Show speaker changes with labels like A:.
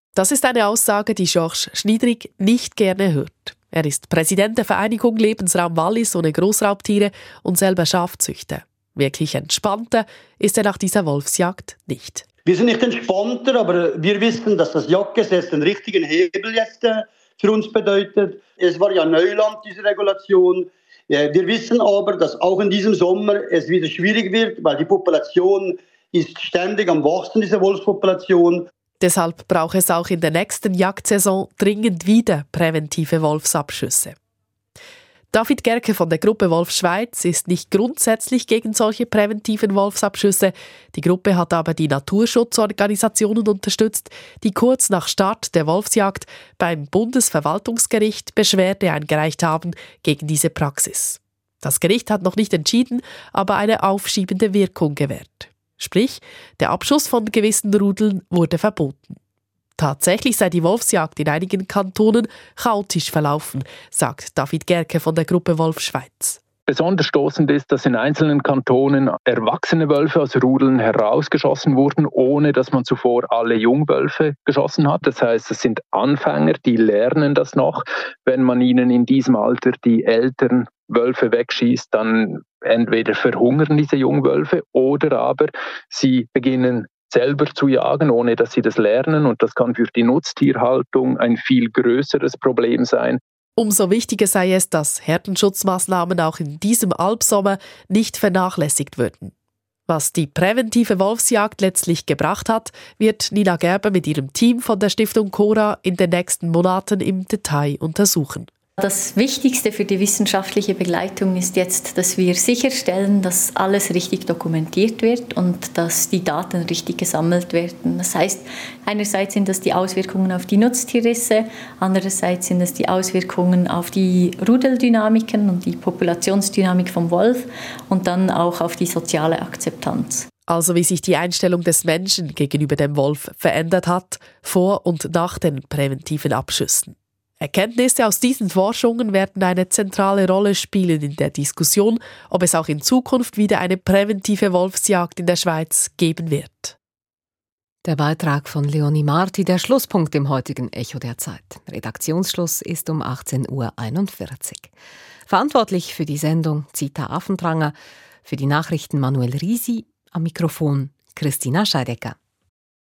A: Das ist eine Aussage, die Georges Schniedrig nicht gerne hört. Er ist Präsident der Vereinigung Lebensraum Wallis ohne Großraubtiere und selber Schafzüchter. Wirklich entspannter ist er nach dieser Wolfsjagd nicht.
B: Wir sind nicht entspannter, aber wir wissen, dass das Jagdgesetz den richtigen Hebel jetzt äh, für uns bedeutet. Es war ja Neuland, diese Regulation. Wir wissen aber, dass auch in diesem Sommer es wieder schwierig wird, weil die Population ist ständig am Wachsen, diese Wolfspopulation.
A: Deshalb braucht es auch in der nächsten Jagdsaison dringend wieder präventive Wolfsabschüsse. David Gerke von der Gruppe Wolf Schweiz ist nicht grundsätzlich gegen solche präventiven Wolfsabschüsse. Die Gruppe hat aber die Naturschutzorganisationen unterstützt, die kurz nach Start der Wolfsjagd beim Bundesverwaltungsgericht Beschwerde eingereicht haben gegen diese Praxis. Das Gericht hat noch nicht entschieden, aber eine aufschiebende Wirkung gewährt. Sprich, der Abschuss von gewissen Rudeln wurde verboten. Tatsächlich sei die Wolfsjagd in einigen Kantonen chaotisch verlaufen, sagt David Gerke von der Gruppe Wolf Schweiz.
C: Besonders stoßend ist, dass in einzelnen Kantonen erwachsene Wölfe aus Rudeln herausgeschossen wurden, ohne dass man zuvor alle Jungwölfe geschossen hat. Das heißt, es sind Anfänger, die lernen das noch. Wenn man ihnen in diesem Alter die älteren Wölfe wegschießt, dann entweder verhungern diese Jungwölfe oder aber sie beginnen selber zu jagen, ohne dass sie das lernen. Und das kann für die Nutztierhaltung ein viel größeres Problem sein.
A: Umso wichtiger sei es, dass Herdenschutzmaßnahmen auch in diesem Albsommer nicht vernachlässigt würden. Was die präventive Wolfsjagd letztlich gebracht hat, wird Nina Gerber mit ihrem Team von der Stiftung Cora in den nächsten Monaten im Detail untersuchen.
D: Das Wichtigste für die wissenschaftliche Begleitung ist jetzt, dass wir sicherstellen, dass alles richtig dokumentiert wird und dass die Daten richtig gesammelt werden. Das heißt, einerseits sind das die Auswirkungen auf die Nutztierrisse, andererseits sind es die Auswirkungen auf die Rudeldynamiken und die Populationsdynamik vom Wolf und dann auch auf die soziale Akzeptanz.
A: Also wie sich die Einstellung des Menschen gegenüber dem Wolf verändert hat, vor und nach den präventiven Abschüssen. Erkenntnisse aus diesen Forschungen werden eine zentrale Rolle spielen in der Diskussion, ob es auch in Zukunft wieder eine präventive Wolfsjagd in der Schweiz geben wird.
E: Der Beitrag von Leonie Marti, der Schlusspunkt im heutigen Echo der Zeit. Redaktionsschluss ist um 18.41 Uhr. Verantwortlich für die Sendung Zita Affentranger, für die Nachrichten Manuel Risi, am Mikrofon Christina Scheidecker.